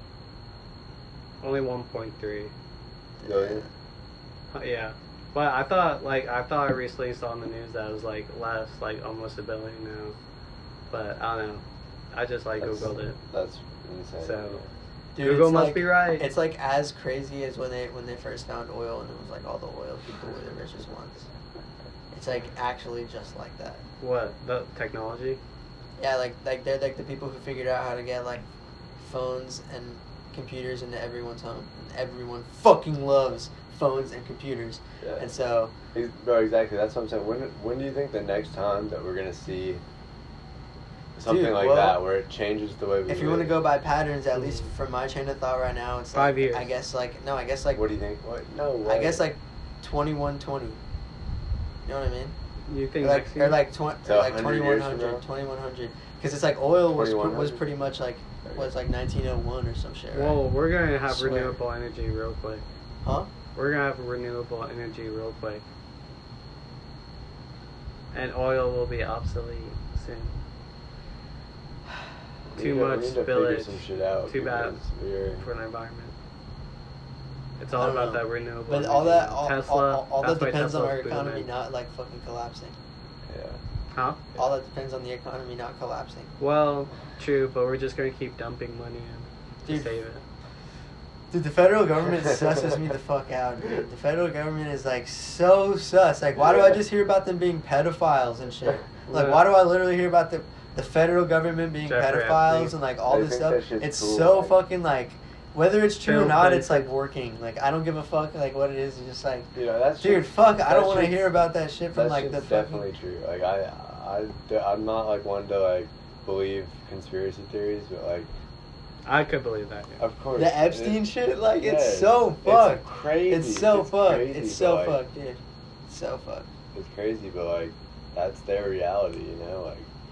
Only one point three. Uh, Billion? Yeah. But I thought like I thought I recently saw in the news that it was like less like almost a billion now. But I don't know. I just like that's, googled it. That's insane. So- Dude, Google it's must like- be right. It's like as crazy as when they when they first found oil and it was like all the oil people were the richest ones. It's like actually just like that. What the technology? Yeah, like like they're like the people who figured out how to get like phones and computers into everyone's home. And everyone fucking loves phones and computers. Yeah. And so Ex- Bro, exactly. That's what I'm saying. When when do you think the next time that we're gonna see something Dude, like well, that where it changes the way we? if you want to live? go by patterns, at least from my train of thought right now, it's Five like, years. I guess like no, I guess like what do you think? What? No. I way. guess like twenty one twenty. You know what I mean? You think or like next year? or like twenty So like 100 twenty years one from now? hundred, twenty one hundred. Because it's like oil was pr- was 2100? pretty much like was like nineteen oh one or some shit. Right? Whoa, we're gonna have Swear. renewable energy real quick. Huh? We're gonna have renewable energy real quick. And oil will be obsolete soon. Too We need to- we much need to figure spillage. some shit out Too bad because we're- for the environment. It's I all don't about know. that renewable. But all energy. that all, Tesla. all, all, all that's that why depends on Tesla's our economy booming. not like fucking collapsing. Yeah. Huh? All that depends on the economy not collapsing. Well, true, but we're just gonna keep dumping money in Dude. to save it. Dude, the federal government susses me the fuck out, dude. The federal government is like so sus. Like, why do I just hear about them being pedophiles and shit? Like, why do I literally hear about the the federal government being Jeffrey pedophiles Epstein. and like all They this think stuff? that shit's It's cool, so like- fucking like, whether it's true or Bill not, it's like Clinton. working. Like, I don't give a fuck like what it is. It's just like, You know that's dude, just- fuck, I that don't want to shit's- hear about that shit from That like shit's the definitely fucking. true. Like I, I, d- I'm not like one to like believe conspiracy theories, but like I could believe that. yeah. of course The Epstein it- shit, like it's yes, so it's fucked. crazy. It's so fucked. crazy, it's so but, like, fucked, dude. It's so fucked. It's crazy, but like that's their reality, you know. Like